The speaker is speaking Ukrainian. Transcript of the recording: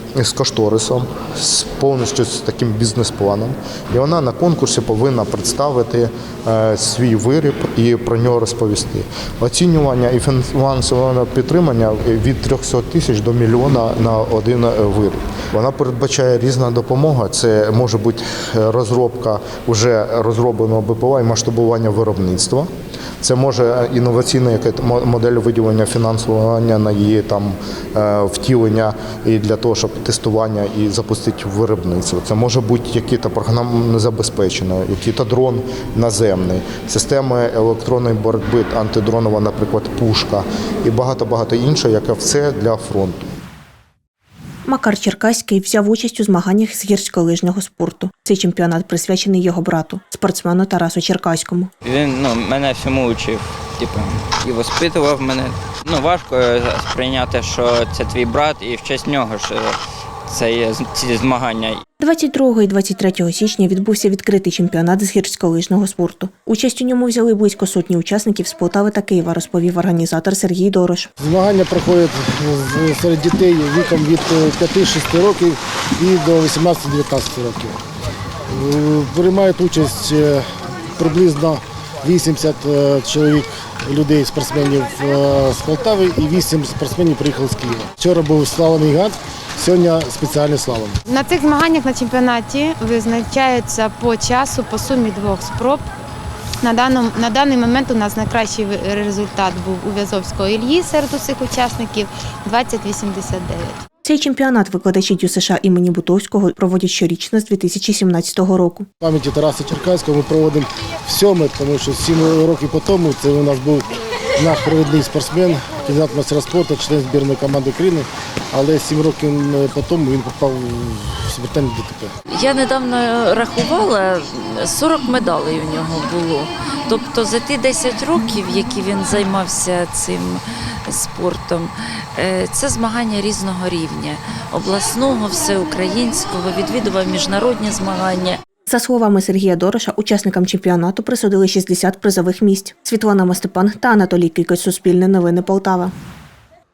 з кошторисом, з повністю з таким бізнес-планом. І вона на конкурсі повинна представити е, свій виріб і про нього розповісти. Оцінювання і фінансове підтримання від 300 тисяч до мільйона на один виріб. Вона передбачає різна допомога. Це може бути е, розробка вже розробленого БПЛА і масштабування виробництва. Це може інноваційна яка модель виділення фінансування на її там е, втілення і для того, щоб тестування і запустити виробництво. Це може бути які то програмне забезпечення, який то дрон наземний, системи електронної боротьби, антидронова, наприклад, пушка і багато багато іншого, яке все для фронту. Макар Черкаський взяв участь у змаганнях з гірськолижного спорту. Цей чемпіонат присвячений його брату, спортсмену Тарасу Черкаському. Він ну, мене всьому учив, типу, і воспитував мене. Ну, важко е, сприйняти, що це твій брат, і в честь нього що це є ці змагання. 22 і 23 січня відбувся відкритий чемпіонат з гірськолижного спорту. Участь у ньому взяли близько сотні учасників з Полтави та Києва, розповів організатор Сергій Дорош. Змагання проходять з- серед дітей віком від е, 5-6 років і до 18-19 років. Е, Приймають участь е, приблизно 80 е, чоловік людей, спортсменів з Полтави і 8 спортсменів приїхали з Києва. Вчора був славний гад, сьогодні спеціальний слалом. На цих змаганнях на чемпіонаті визначаються по часу по сумі двох спроб. На, даному, на даний момент у нас найкращий результат був у В'язовського Ільї серед усіх учасників 2089. Цей чемпіонат викладачі ДЮСШ імені Бутовського проводять щорічно з 2017 року. В пам'яті Тараса Черкаського ми проводимо сьоме, тому що 7 років по тому це у нас був наш провідний спортсмен, кандидат мастера спорту, член збірної команди України, але 7 років по тому він попав в смертельне ДТП. Я недавно рахувала, 40 медалей у нього було. Тобто за ті 10 років, які він займався цим спортом, е, це змагання різного рівня обласного, всеукраїнського, відвідував міжнародні змагання. За словами Сергія Дороша, учасникам чемпіонату присудили 60 призових місць. Світлана Мастепан та Анатолій Кикось, Суспільне новини Полтава.